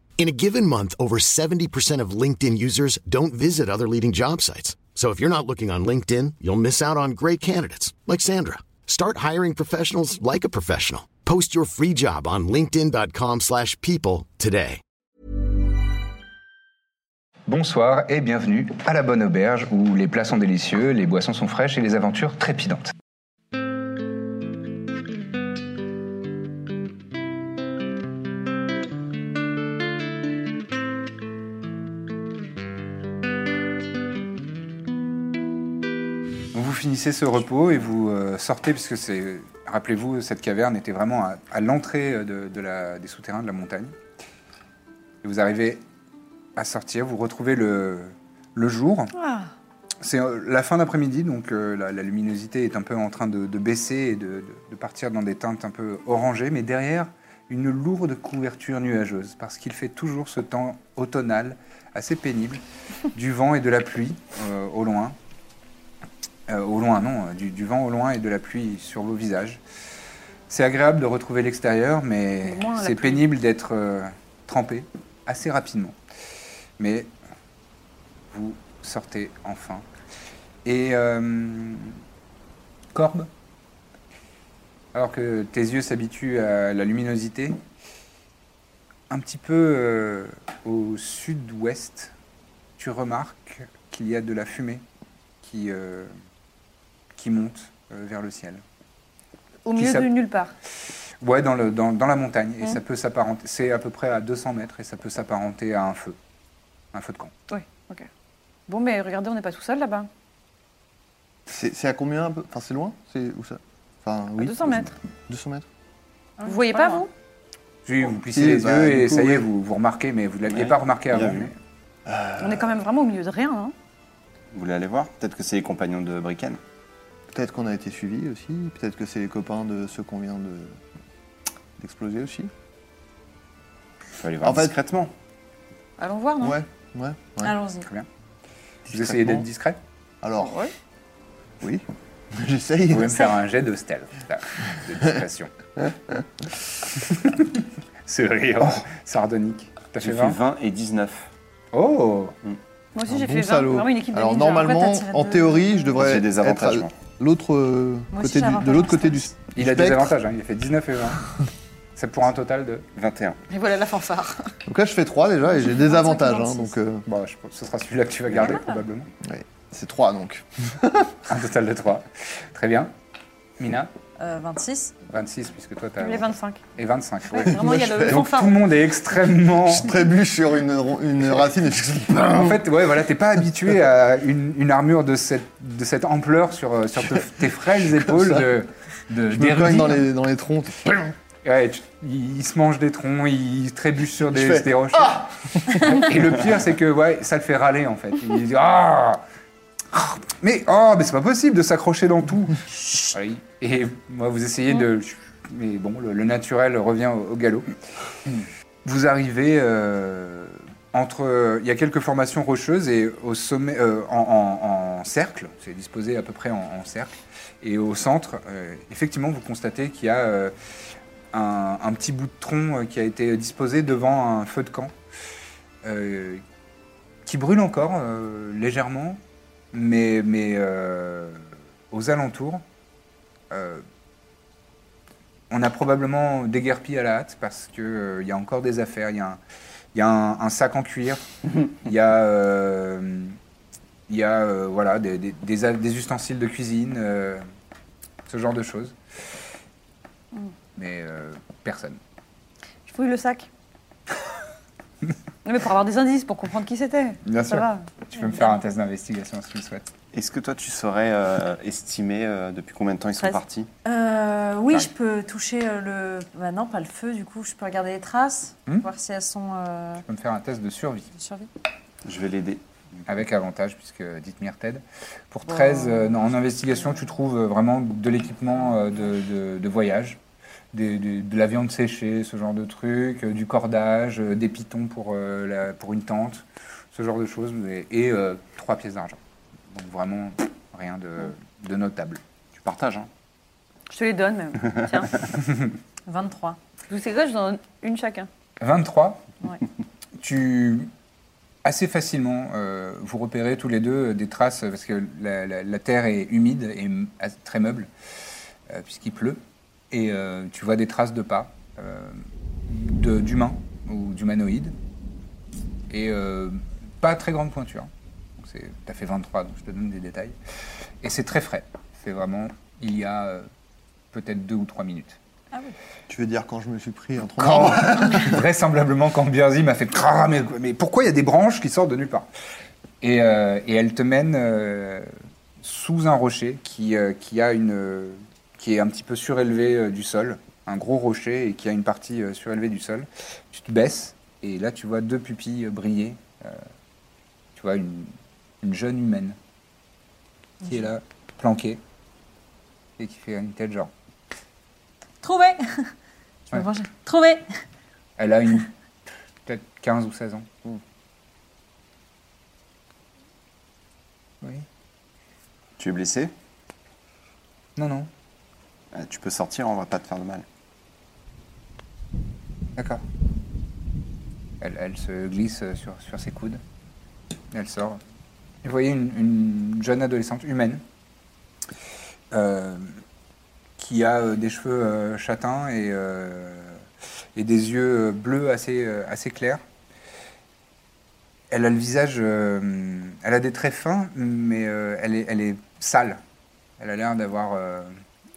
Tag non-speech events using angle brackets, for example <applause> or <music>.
In a given month, over 70% of LinkedIn users don't visit other leading job sites. So if you're not looking on LinkedIn, you'll miss out on great candidates like Sandra. Start hiring professionals like a professional. Post your free job on linkedin.com/people slash people today. Bonsoir et bienvenue à la Bonne Auberge où les plats sont délicieux, les boissons sont fraîches et les aventures trépidantes. Vous finissez ce repos et vous euh, sortez, puisque c'est. Rappelez-vous, cette caverne était vraiment à, à l'entrée euh, de, de la- des souterrains de la montagne. Et vous arrivez à sortir, vous retrouvez le, le jour. Ah. C'est euh, la fin d'après-midi, donc euh, la, la luminosité est un peu en train de, de baisser et de, de- de partir dans des teintes un peu orangées, mais derrière, une lourde couverture nuageuse, parce qu'il fait toujours ce temps automnal, assez <laughs> pénible, du vent et de la pluie euh, au loin. Euh, au loin, non, euh, du, du vent au loin et de la pluie sur vos visages. C'est agréable de retrouver l'extérieur, mais Au moins, la c'est pluie. pénible d'être euh, trempé assez rapidement. Mais vous sortez enfin. Et euh, Corbe, alors que tes yeux s'habituent à la luminosité, un petit peu euh, au sud-ouest, tu remarques qu'il y a de la fumée qui, euh, qui monte euh, vers le ciel. Au Qui milieu s'app- de nulle part. Ouais, dans, le, dans, dans la montagne. Et Mhm. ça peut s'apparenter. C'est à peu près à 200 mètres et ça peut s'apparenter à un feu. Un feu de camp. Oui, ok. Bon, mais regardez, on n'est pas tout seul là-bas. hein. C'est c'est à combien un peu Enfin, c'est loin C'est où ça Enfin, oui. 200 mètres. 200 mètres. Vous voyez pas, vous Puis vous plissez Et les bah, yeux du et coup, ça y est, oui. vous, vous remarquez, mais vous ne l'aviez Ouais. pas remarqué Bien avant. vu. mais- On est quand même vraiment au milieu de rien. Hein Vous voulez aller voir Peut-être que c'est les compagnons de Bricken. Peut-être qu'on a été suivi aussi. Peut-être que c'est les copains de ceux qu'on vient de d'exploser aussi. Je vais aller voir En fait- discrètement. Allons voir, non Ouais, ouais. ouais. Allons-y. Vous essayez d'être Discrètement. discret Alors, Oh, Ouais. oui. <laughs> J'essaye. Vous pouvez me faire un jet de <laughs> stealth, de discrétion. Ce rire Oh. sardonique. T'as fait J'ai fait 20 20 et 19 Oh Moi aussi, Un j'ai bon fait 20. salaud. Vraiment une équipe de Alors ninjas. normalement, Pourquoi t'as tiré en de- théorie, je devrais J'ai être des à avantages. moi. l'autre euh, Moi côté aussi, j'ai du- avantage de l'autre en côté du stealth. Il a des spectre. avantages, hein, il a fait 19 et 20. <laughs> C'est pour un total de. 21. Et voilà la fanfare. Donc là, je fais 3 déjà et j'ai des avantages. hein, 26. donc euh, Bon, Oh, je- ce sera celui-là que tu vas garder probablement. c'est 3 donc. Un total de 3. Très bien. Mina, Euh, 26. 26, puisque toi, t'as. Les 25. Et 25, Ouais, ouais. vraiment, il y a le Donc tout fanfare. le monde est extrêmement. Je trébuche sur une, ro- une racine et je... En fait, ouais, voilà, t'es pas habitué à une, une armure de cette, de cette ampleur sur, euh, sur te- tes frêles épaules ça. de, de je me cogne d'érudit. dans les, dans les troncs. Ouais, tu- il, il se mange des troncs, il trébuche sur Je des, fais, des rochers. Et le pire, c'est que ouais, ça le fait râler en fait. Il dit ah, Ah, mais oh, mais c'est pas possible de s'accrocher dans tout. Oui. Et moi, vous essayez de, mais bon, le, le naturel revient au, au galop. Vous arrivez euh, entre, il y a quelques formations rocheuses et au sommet, euh, en, en- en cercle, c'est disposé à peu près en, en cercle. Et au centre, euh, effectivement, vous constatez qu'il y a euh, un, un petit bout de tronc euh, qui a été disposé devant un feu de camp euh, qui brûle encore euh, légèrement, mais, mais euh, aux alentours, euh, on a probablement déguerpi à la hâte parce qu'il y a encore des affaires. Il y a, un, il y a un- un sac en cuir, il y a, euh, il y a euh, voilà, des, des- des a- des ustensiles de cuisine, euh, ce genre de choses. Mais euh, personne. Je fouille le sac. non, mais pour avoir des indices, pour comprendre qui c'était. Bien Ça va. Tu peux me faire un test d'investigation si tu le souhaites. Est-ce que toi, tu saurais euh, estimer euh, depuis combien de temps ils sont Treize. partis Euh, oui, Ouais. je peux toucher euh, le. Bah non, pas le feu, du coup, je peux regarder les traces, Hmm. voir si elles sont euh, Tu peux me faire un test de survie. de survie. Je vais l'aider. Avec avantage, puisque Dithmir t'aide. Pour 13, euh, non, en investigation, tu trouves euh, vraiment de l'équipement euh, de, de- de voyage, des- des- de la viande séchée, ce genre de truc, euh, du cordage, euh, des pitons pour, euh, la- pour une tente, ce genre de choses, mais- et euh, trois pièces d'argent. Donc vraiment pff, rien de, de notable. Tu partages, hein Je te les donne même. Tiens. 23. Vous savez quoi, je vous en donne une chacun. 23, Ouais. tu assez facilement euh, vous repérez tous les deux euh, des traces euh, parce que la, la- la terre est humide et m- as- très meuble euh, puisqu'il pleut et euh, tu vois des traces de pas euh, de- d'humains ou d'humanoïdes et euh, pas très grande pointure. Donc c'est- T'as fait 23 donc je te donne des détails et c'est très frais. C'est vraiment il y a euh, peut-être deux ou trois minutes. Tu veux dire quand je me suis pris un tronc Quand- <laughs> Vraisemblablement, quand Birzy m'a fait Crah, mais, mais pourquoi il y a des branches qui sortent de nulle part et, euh, et elle te mène euh, sous un rocher qui, euh, qui, a une, euh, qui est un petit peu surélevé euh, du sol, un gros rocher et qui a une partie euh, surélevée du sol. Tu te baisses et là tu vois deux pupilles euh, briller. euh, tu vois une, une jeune humaine qui est là, planquée, et qui fait une tête genre. Trouvé Je Ouais. me venge. Trouvé Elle a une peut-être 15 ou 16 ans. Oui. Tu es blessé Non, non. Euh, Tu peux sortir, on va pas te faire de mal. D'accord. Elle, elle se glisse euh, sur, sur ses coudes. Elle sort. Vous voyez une, une jeune adolescente humaine euh, qui a euh, des cheveux euh, châtains et, euh, et des yeux euh, bleus assez, euh, assez clairs. Elle a le visage, euh, elle a des traits fins, mais euh, elle, est, elle est sale. Elle a l'air d'avoir euh,